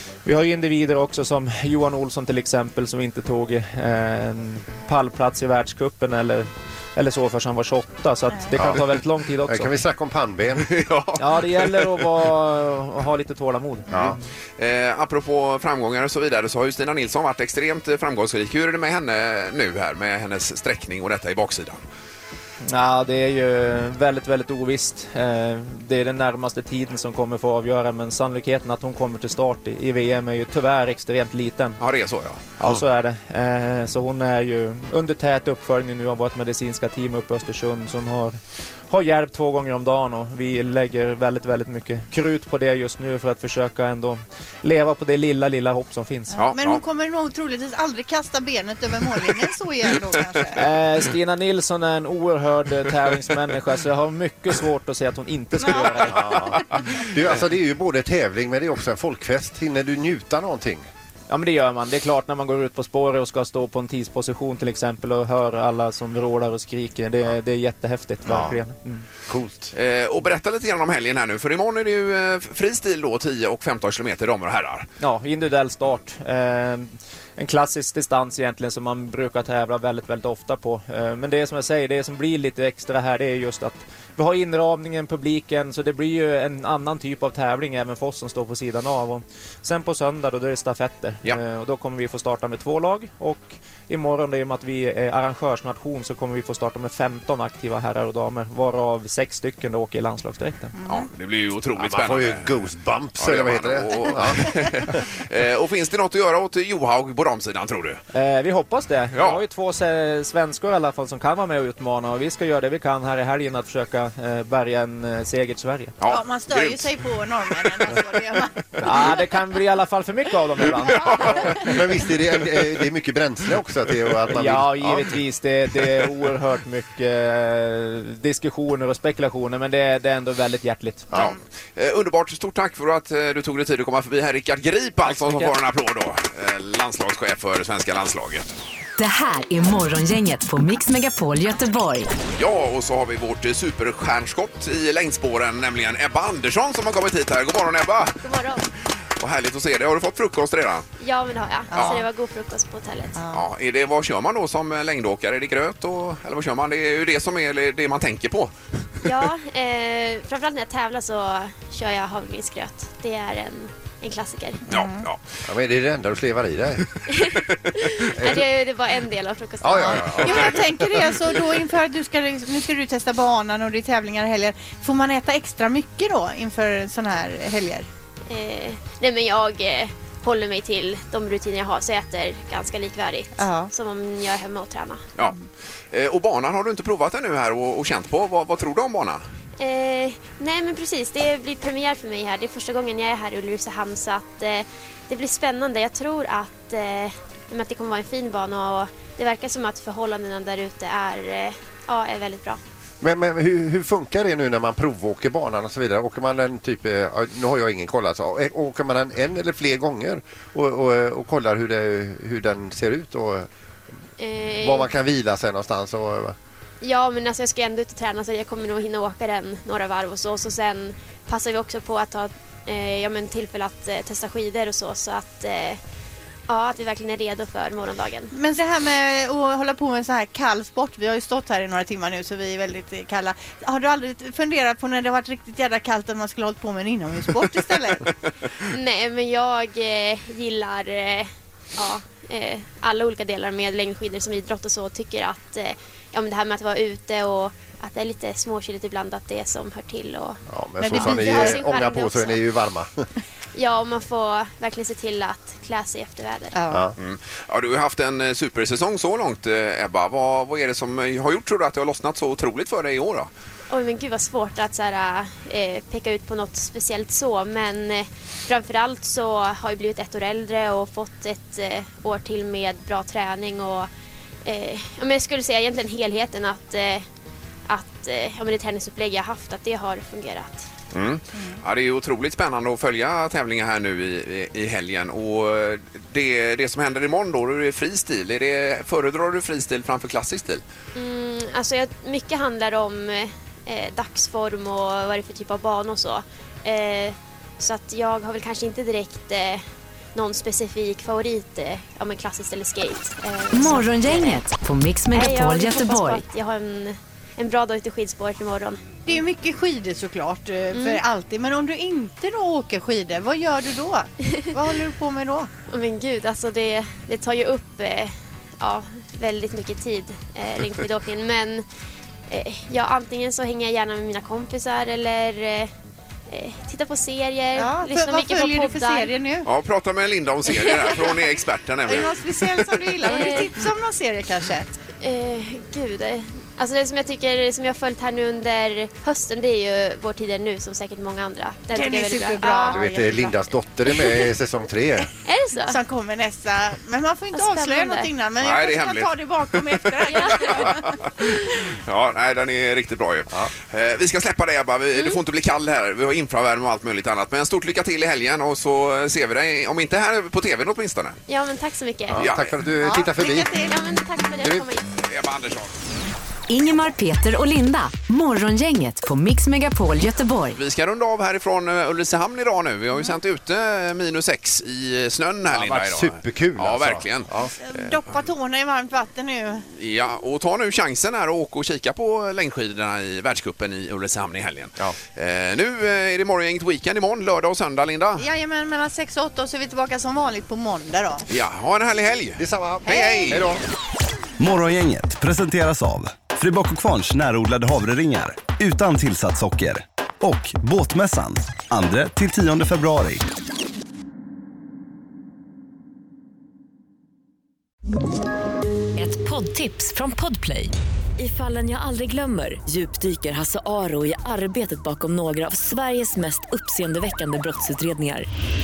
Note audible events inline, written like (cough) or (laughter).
vi har ju individer också som Johan Olsson till exempel som inte tog eh, en pallplats i världskuppen eller, eller så förrän han var 28. Så att det kan Ja. ta väldigt lång tid också. Här kan vi snacka om (laughs) pannben. Ja, det gäller att vara, att ha lite tålamod. Ja. Eh, apropå framgångar och så vidare så har ju Stina Nilsson varit extremt eh, framgångsrik. Hur är det med henne nu här med hennes sträckning och detta i baksidan? Ja, det är ju väldigt, väldigt ovisst. Eh, Det är den närmaste tiden som kommer få avgöra, men sannolikheten att hon kommer till start i i VM är ju tyvärr extremt liten. Ja, det är så ja. Ja, så är det. Eh, Så hon är ju under tät uppföljning nu av vårt medicinska team uppe i Östersund som har, har hjälp två gånger om dagen och vi lägger väldigt, väldigt mycket krut på det just nu för att försöka ändå leva på det lilla, lilla hopp som finns. Men hon kommer nog troligtvis aldrig kasta benet över mållinjen så igen då kanske. Eh, Stina Nilsson är en oerhörd eh, tävlingsmänniska så jag har mycket svårt att se att hon inte skulle göra det. Du, alltså, det är ju både tävling men det är också en folkfest. Hinner du njuta någonting? Ja men det gör man. Det är klart när man går ut på spåret och ska stå på en tidsposition till exempel och hör alla som vrålar och skriker. Det, det är jättehäftigt verkligen. Mm. Coolt. Eh, och berätta lite grann om helgen här nu för imorgon är det ju eh, fri stil då 10 och 15 kilometer damer och herrar. Ja, individuell start. Eh, en klassisk distans egentligen som man brukar tävla väldigt, väldigt ofta på. Eh, men det är som jag säger, det som blir lite extra här det är just att vi har inramningen, publiken, så det blir ju en annan typ av tävling även för oss som står på sidan av. Och sen på söndag då, då är det stafetter eh, och då kommer vi få starta med två lag och imorgon, i och med att vi är arrangörsnation, så kommer vi få starta med 15 aktiva herrar och damer, varav sex stycken då åker i landslagsdräkten. Ja, det blir ju otroligt Mm. Ja, man får spännande. ju goosebumps Ja, det eller vad gör heter det? man. (laughs) Och, eh, och finns det något att göra åt Johaug på damsidan tror du? Eh, vi hoppas det. Vi har ju två se- svenskor i alla fall som kan vara med och utmana och vi ska göra det vi kan här i helgen att försöka eh, bärga en eh, seger till Sverige. Ja, man stör ju sig på norrmännen alltså. Det gör man. Ja, det kan bli i alla fall för mycket av dem ibland. Men visst är det, eh, det är mycket bränsle också? Att det, och att man Ja, vill, givetvis. Det, det är oerhört mycket eh, diskussioner och spekulationer men det, är- det är ändå väldigt hjärtligt. Ja. Eh, underbart, stort tack för att eh, du tog dig tid att komma förbi här. Rickard Grip alltså, som mycket. får en applåd då. Eh, landslagschef för svenska landslaget. Det här är Morgongänget på Mix Megapol Göteborg. Ja, och så har vi vårt eh, superstjärnskott i längdspåren, nämligen Ebba Andersson som har kommit hit här. God morgon Ebba! God morgon. Vad härligt att se dig. Har du fått frukost redan? Ja, men det har jag. Ja. Så Alltså, det var god frukost på hotellet. Ja, är det, vad kör man då som eh, längdåkare? Är det gröt och, eller vad kör man? Det är ju det som är eller det man tänker på. Ja, eh, framförallt när jag tävlar så kör jag havregrynsgröt. Det är en, en klassiker. Ja, Mm. ja. ja, men det är det enda du slevar i dig. Nej, det, det var en del av frukosten. (laughs) Ja, ja, ja. Jo, men jag tänker det. Så då inför att du ska, nu ska du testa banan och det är tävlingar i helger. Får man äta extra mycket då inför sådana här helger? Eh, nej, men jag eh, håller mig till de rutiner jag har så jag äter ganska likvärdigt som om jag är hemma och tränar. ja. Eh, och banan har du inte provat ännu här och, och känt på. Vad, vad tror du om banan? Eh, nej, men precis. Det blir premiär för mig här. Det är första gången jag är här i Ulricehamn så att eh, det blir spännande. Jag tror att, eh, nej, men att det kommer vara en fin bana och det verkar som att förhållandena där ute är, eh, ja, är väldigt bra. Men, men hur, hur funkar det nu när man provåker banan och så vidare? Åker man den typ, eh, ja, nu har jag ingen koll alltså, Ä- åker man den en eller fler gånger och, och, eh, och kollar hur, det, hur den ser ut och Eh, var man kan vila sig någonstans? Och, Ja, men alltså jag ska ändå ut och träna så jag kommer nog hinna åka den några varv och så. Och så sen passar vi också på att ha eh, ja, men tillfälle att eh, testa skidor och så. Så att, eh, ja, att vi verkligen är redo för morgondagen. Men det här med att hålla på med en så här kall sport. Vi har ju stått här i några timmar nu så vi är väldigt eh, kalla. Har du aldrig funderat på när det har varit riktigt jävla kallt att man skulle ha hållit på med en inomhussport istället? (laughs) Nej, men jag eh, gillar eh, ja, eh, alla olika delar med längdskidor som idrott och så. Tycker att eh, ja, men det här med att vara ute och att det är lite småkyligt ibland, att det är som hör till. Och... ja, men, Men så det som blir ni ju- har sin eh, ångar charm det på så är också. ni ju varma. Ja, och man får verkligen se till att klä sig efter väder. Ja. Mm. ja, du har haft en eh, supersäsong så långt eh, Ebba. Vad, vad är det som eh, har gjort tror du att det har lossnat så otroligt för dig i år då? Oj men gud vad svårt att så här, eh, peka ut på något speciellt så men eh, framförallt så har jag blivit ett år äldre och fått ett eh, år till med bra träning och eh, ja, men jag skulle säga egentligen helheten att, eh, att eh, ja, men det träningsupplägg jag haft att det har fungerat. Mm. Ja, det är ju otroligt spännande att följa tävlingar här nu i, i, i helgen. Och eh, det, det som händer imorgon då, då är det fristil. Är det, föredrar du fristil framför klassisk stil? Mm, alltså jag, mycket handlar om eh, dagsform och vad det är för typ av bana och så. Eh, så att jag har väl kanske inte direkt eh, någon specifik favorit, eh, ja men klassiskt eller skate. Eh, så- Morgongänget på Mix Nej, jag Megapol hoppas på Göteborg. att Jag har en, en bra dag ute i skidspåret imorgon. Det är ju mycket skidor såklart eh, för alltid. Men om du inte då åker skidor, vad gör du då? vad håller du på med då? (laughs) Men gud, alltså det, det tar ju upp eh, ja, väldigt mycket tid, eh, längdskidåkningen. (laughs) Men eh, ja, antingen så hänger jag gärna med mina kompisar eller eh, eh, tittar på serier, Ja, för- lyssnar vad mycket på poddar. följer du för serier nu? Ja, prata med Linda om serien här, för (laughs) hon är experten Är det nämligen. något speciellt som du gillar? Vill du Eh. tipsa om någon serie kanske? Eh, gud. eh, Alltså det som jag tycker, som jag har följt här nu under hösten, det är ju Vår tid är nu som säkert många andra. Den tycker jag är väldigt bra. superbra. Ja. Du vet, eh, Lindas dotter är med i säsong tre. Är det så? Som kommer nästa. Men man får inte Vad avslöja spännande. något innan. Men Nej, det jag är kanske kan hemligt. ta det bakom efter. (laughs) Ja, nej, den är riktigt bra ju. Eh, vi ska släppa dig Ebba, vi, du får inte bli kall här. Vi har infravärme och allt möjligt annat. Men stort lycka till i helgen och så eh, ser vi dig, om inte här på tvn åtminstone. ja, men tack så mycket. Ja, tack för att du ja, tittar förbi. lycka till. Ja, men tack för det. Du- Jag kommer hit. Ebba Andersson. Ingemar, Peter och Linda. Morgongänget på Mix Megapol Göteborg. Vi ska runda av härifrån eh, Ulricehamn idag nu. Vi har ju sänt ute eh, minus sex i eh, snön här Linda varit idag. superkul, Ja, alltså. verkligen. Ja. Doppa tårna i varmt vatten nu. ja, och ta nu chansen här och åka och kika på längdskidorna i världscupen i Ulricehamn i helgen. Eh, nu eh, är det morgongänget weekend imorgon, lördag och söndag Linda. Jajamän, mellan 6 och 8 och så är vi tillbaka som vanligt på måndag då. Ja, ha en härlig helg! Detsamma! Hej, hej! hej då. Morgongänget presenteras av Fribock och Kvarns närodlade havreringar utan tillsatt socker och Båtmässan 2-10 februari. Ett poddtips från Podplay. I fallen jag aldrig glömmer djupdyker Hasse Aro i arbetet bakom några av Sveriges mest uppseendeväckande brottsutredningar.